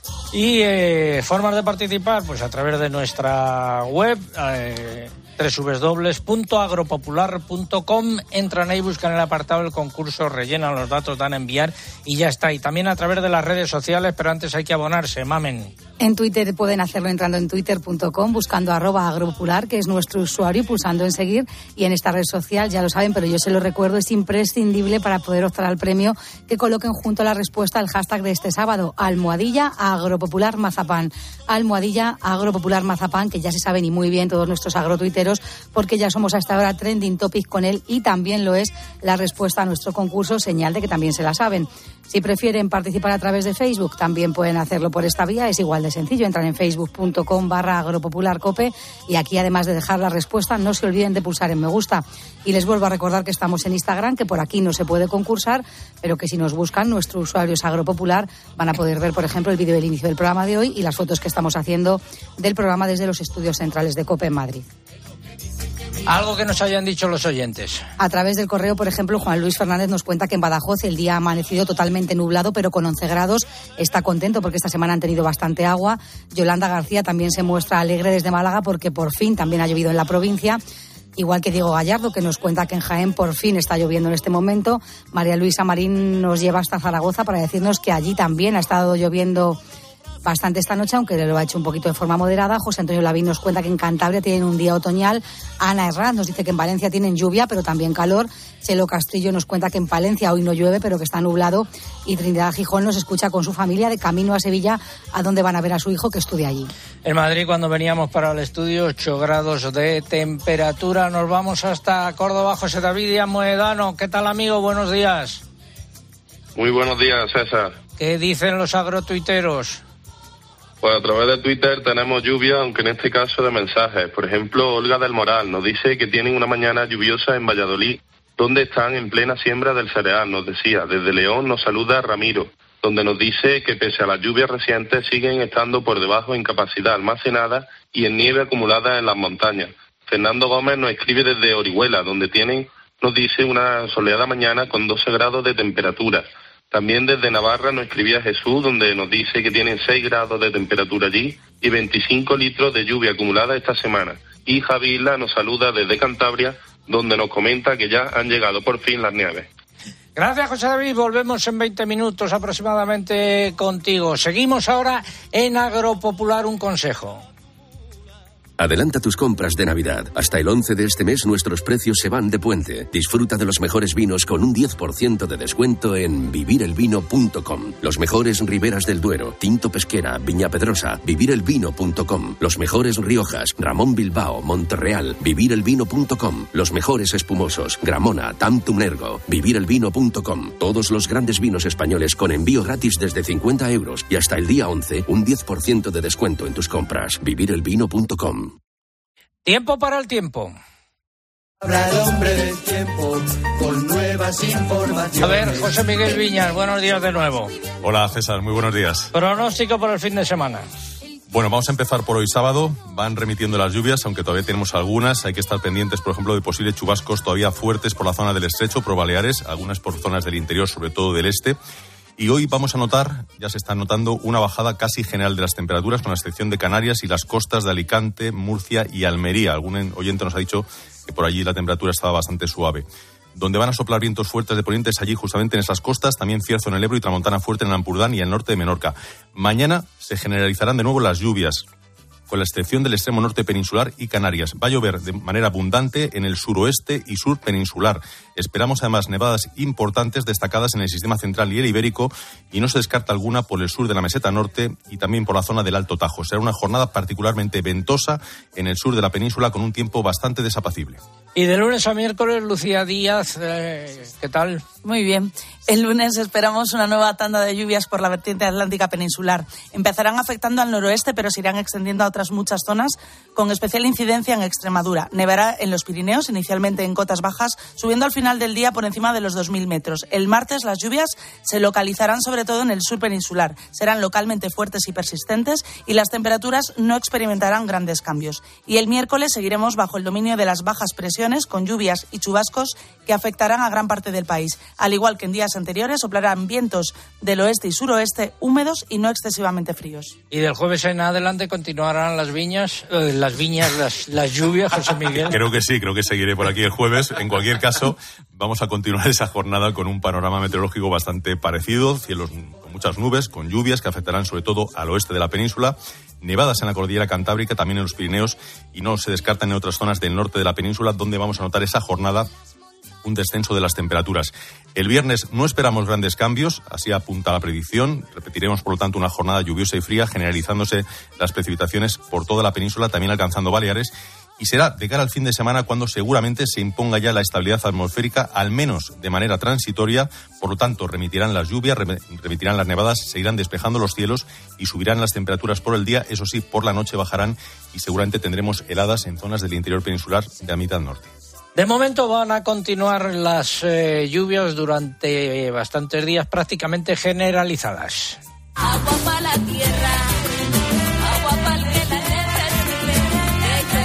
Y eh, formas de participar, pues a través de nuestra web, eh, www.agropopular.com. Entran ahí, buscan el apartado del concurso, rellenan los datos, dan a enviar y ya está. Y también a través de las redes sociales, pero antes hay que abonarse, mamen. En Twitter pueden hacerlo entrando en twitter.com, buscando arroba agropopular, que es nuestro usuario, y pulsando en seguir. Y en esta red social, ya lo saben, pero yo se lo recuerdo, es imprescindible para poder optar al premio que coloquen junto a la respuesta al hashtag de este sábado, almohadilla agropopular mazapán. Almohadilla agropopular mazapán, que ya se saben y muy bien todos nuestros porque ya somos hasta ahora trending topic con él y también lo es la respuesta a nuestro concurso, señal de que también se la saben. Si prefieren participar a través de Facebook, también pueden hacerlo por esta vía, es igual de sencillo. Entran en facebook.com barra agropopularcope y aquí además de dejar la respuesta no se olviden de pulsar en me gusta. Y les vuelvo a recordar que estamos en Instagram, que por aquí no se puede concursar, pero que si nos buscan nuestro usuario es agropopular, van a poder ver, por ejemplo, el vídeo del inicio del programa de hoy y las fotos que estamos haciendo del programa desde los estudios centrales de COPE en Madrid. Algo que nos hayan dicho los oyentes. A través del correo, por ejemplo, Juan Luis Fernández nos cuenta que en Badajoz el día ha amanecido totalmente nublado, pero con 11 grados. Está contento porque esta semana han tenido bastante agua. Yolanda García también se muestra alegre desde Málaga porque por fin también ha llovido en la provincia. Igual que Diego Gallardo, que nos cuenta que en Jaén por fin está lloviendo en este momento. María Luisa Marín nos lleva hasta Zaragoza para decirnos que allí también ha estado lloviendo bastante esta noche, aunque lo ha hecho un poquito de forma moderada. José Antonio Lavín nos cuenta que en Cantabria tienen un día otoñal. Ana Herrán nos dice que en Valencia tienen lluvia, pero también calor. Chelo Castillo nos cuenta que en Palencia hoy no llueve, pero que está nublado. Y Trinidad Gijón nos escucha con su familia de camino a Sevilla, a donde van a ver a su hijo que estudia allí. En Madrid, cuando veníamos para el estudio, 8 grados de temperatura. Nos vamos hasta Córdoba. José David Moedano, ¿qué tal, amigo? Buenos días. Muy buenos días, César. ¿Qué dicen los agrotuiteros? Pues a través de Twitter tenemos lluvia, aunque en este caso de mensajes. Por ejemplo, Olga del Moral nos dice que tienen una mañana lluviosa en Valladolid, donde están en plena siembra del cereal, nos decía. Desde León nos saluda Ramiro, donde nos dice que pese a las lluvias recientes siguen estando por debajo en capacidad almacenada y en nieve acumulada en las montañas. Fernando Gómez nos escribe desde Orihuela, donde tienen, nos dice, una soleada mañana con 12 grados de temperatura. También desde Navarra nos escribía Jesús, donde nos dice que tienen 6 grados de temperatura allí y 25 litros de lluvia acumulada esta semana. Y Javi Isla nos saluda desde Cantabria, donde nos comenta que ya han llegado por fin las nieves. Gracias, José David. Volvemos en 20 minutos aproximadamente contigo. Seguimos ahora en Agropopular un consejo. Adelanta tus compras de Navidad. Hasta el 11 de este mes nuestros precios se van de puente. Disfruta de los mejores vinos con un 10% de descuento en vivirelvino.com. Los mejores Riberas del Duero, Tinto Pesquera, Viña Pedrosa, vivirelvino.com. Los mejores Riojas, Ramón Bilbao, Monterreal, vivirelvino.com. Los mejores espumosos, Gramona, Tantum Ergo, vivirelvino.com. Todos los grandes vinos españoles con envío gratis desde 50 euros y hasta el día 11 un 10% de descuento en tus compras. vivirelvino.com. Tiempo para el tiempo. Habla el hombre del tiempo con nuevas informaciones. A ver, José Miguel Viñas, buenos días de nuevo. Hola César, muy buenos días. Pronóstico para el fin de semana. Bueno, vamos a empezar por hoy sábado. Van remitiendo las lluvias, aunque todavía tenemos algunas. Hay que estar pendientes, por ejemplo, de posibles chubascos todavía fuertes por la zona del estrecho, por Baleares, algunas por zonas del interior, sobre todo del este. Y hoy vamos a notar, ya se está notando, una bajada casi general de las temperaturas, con la excepción de Canarias y las costas de Alicante, Murcia y Almería. Algún oyente nos ha dicho que por allí la temperatura estaba bastante suave. Donde van a soplar vientos fuertes de ponientes allí, justamente en esas costas, también cierzo en el Ebro y tramontana fuerte en el Ampurdán y el norte de Menorca. Mañana se generalizarán de nuevo las lluvias, con la excepción del extremo norte peninsular y Canarias. Va a llover de manera abundante en el suroeste y sur peninsular. Esperamos además nevadas importantes destacadas en el sistema central y el ibérico y no se descarta alguna por el sur de la meseta norte y también por la zona del Alto Tajo. Será una jornada particularmente ventosa en el sur de la península con un tiempo bastante desapacible. Y de lunes a miércoles, Lucía Díaz, eh, ¿qué tal? Muy bien. El lunes esperamos una nueva tanda de lluvias por la vertiente atlántica peninsular. Empezarán afectando al noroeste, pero se irán extendiendo a otras muchas zonas, con especial incidencia en Extremadura. Nevará en los Pirineos, inicialmente en cotas bajas, subiendo al final del día por encima de los 2.000 metros. El martes las lluvias se localizarán sobre todo en el sur peninsular. Serán localmente fuertes y persistentes y las temperaturas no experimentarán grandes cambios. Y el miércoles seguiremos bajo el dominio de las bajas presiones con lluvias y chubascos que afectarán a gran parte del país. Al igual que en días anteriores, soplarán vientos del oeste y suroeste húmedos y no excesivamente fríos. Y del jueves en adelante continuarán las viñas, eh, las viñas, las, las lluvias, José Miguel. Creo que sí, creo que seguiré por aquí el jueves. En cualquier caso, vamos a continuar esa jornada con un panorama meteorológico bastante parecido, cielos con muchas nubes, con lluvias que afectarán sobre todo al oeste de la península nevadas en la cordillera cantábrica, también en los Pirineos y no se descartan en otras zonas del norte de la península donde vamos a notar esa jornada un descenso de las temperaturas. El viernes no esperamos grandes cambios, así apunta la predicción. Repetiremos, por lo tanto, una jornada lluviosa y fría, generalizándose las precipitaciones por toda la península, también alcanzando Baleares y será de cara al fin de semana cuando seguramente se imponga ya la estabilidad atmosférica, al menos de manera transitoria. Por lo tanto, remitirán las lluvias, remitirán las nevadas, se irán despejando los cielos y subirán las temperaturas por el día. Eso sí, por la noche bajarán y seguramente tendremos heladas en zonas del interior peninsular de la mitad norte. De momento van a continuar las eh, lluvias durante bastantes días prácticamente generalizadas. Agua para la tierra,